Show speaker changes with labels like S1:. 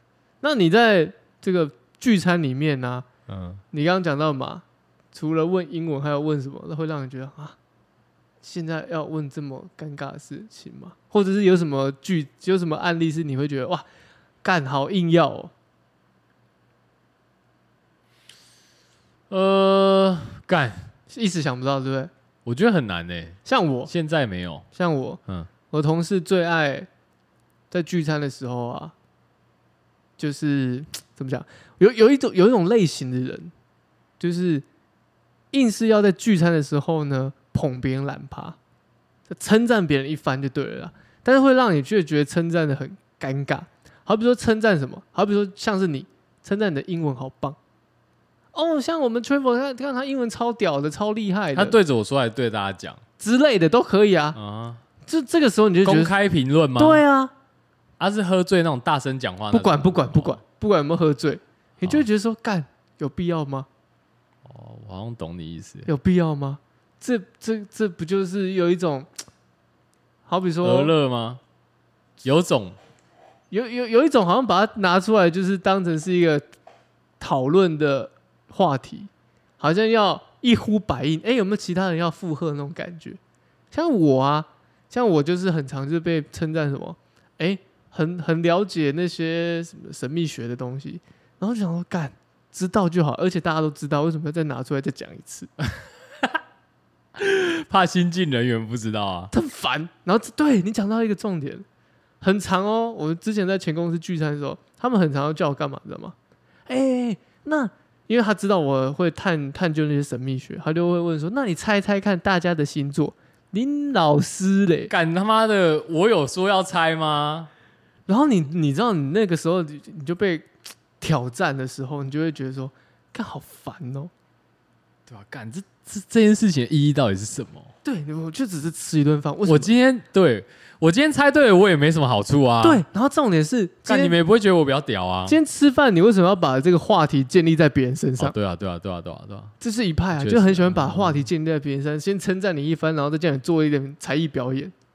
S1: 那你在这个聚餐里面啊呢、
S2: 嗯，
S1: 你刚刚讲到嘛，除了问英文，还有问什么？那会让你觉得啊，现在要问这么尴尬的事情吗？或者是有什么剧，有什么案例是你会觉得哇，干好硬要哦？
S2: 呃，干，
S1: 一时想不到，对不对？
S2: 我觉得很难呢，
S1: 像我，
S2: 现在没有，
S1: 像我，
S2: 嗯
S1: 我同事最爱在聚餐的时候啊，就是怎么讲，有有一种有一种类型的人，就是硬是要在聚餐的时候呢捧别人懒趴，称赞别人一番就对了啦，但是会让你却觉得称赞的很尴尬。好比说称赞什么，好比说像是你称赞你的英文好棒。哦，像我们 Trevor，他看他英文超屌的，超厉害的，
S2: 他对着我说，还对大家讲
S1: 之类的都可以啊。
S2: 啊，
S1: 这这个时候你就觉
S2: 公
S1: 得
S2: 开评论吗？
S1: 对啊，
S2: 他、是喝醉那种大声讲话那
S1: 不
S2: 种，
S1: 管不管不管不管有没有喝醉，你
S2: 哦
S1: 就会觉得说干有必要吗？
S2: 哦，我好像懂你意思。
S1: 有必要吗？这这这不就是有一种，好比
S2: 何
S1: 说
S2: 乐吗？有种
S1: 有有有一种好像把它拿出来，就是当成是一个讨论的话题，好像要一呼百应。哎，有没有其他人要附和那种感觉？像我啊，像我就是很常就被称赞什么，哎，很很了解那些什么神秘学的东西，然后就想说干知道就好，而且大家都知道，为什么要再拿出来再讲一次？
S2: 怕新进人员不知道啊。
S1: 很烦。然后这对你讲到一个重点，很长哦。我之前在前公司聚餐的时候，他们很常要叫我干嘛，你知道吗？哎、那因为他知道我会探探究那些神秘学，他就会问说：“那你猜猜看大家的星座？”林老师嘞，
S2: 敢他妈的，我有说要猜吗？
S1: 然后你你知道你那个时候你你就被挑战的时候，你就会觉得说，看好烦哦。
S2: 对吧、干这这这件事情的意义到底是什么？
S1: 对，我就只是吃一顿饭，为什
S2: 我
S1: 么？
S2: 今天对我今天猜对了，我也没什么好处啊。
S1: 对，，然后重点是，今
S2: 干你
S1: 天
S2: 们也不会觉得我比较屌啊。
S1: 今天吃饭，你为什么要把这个话题建立在别人身上
S2: 哦，？对啊，对啊，对啊，对啊，对啊，
S1: 这是一派啊，嗯
S2: 确实
S1: 就很喜欢把话题建立在别人身上，先称赞你一番，然后再叫你做一点才艺表演。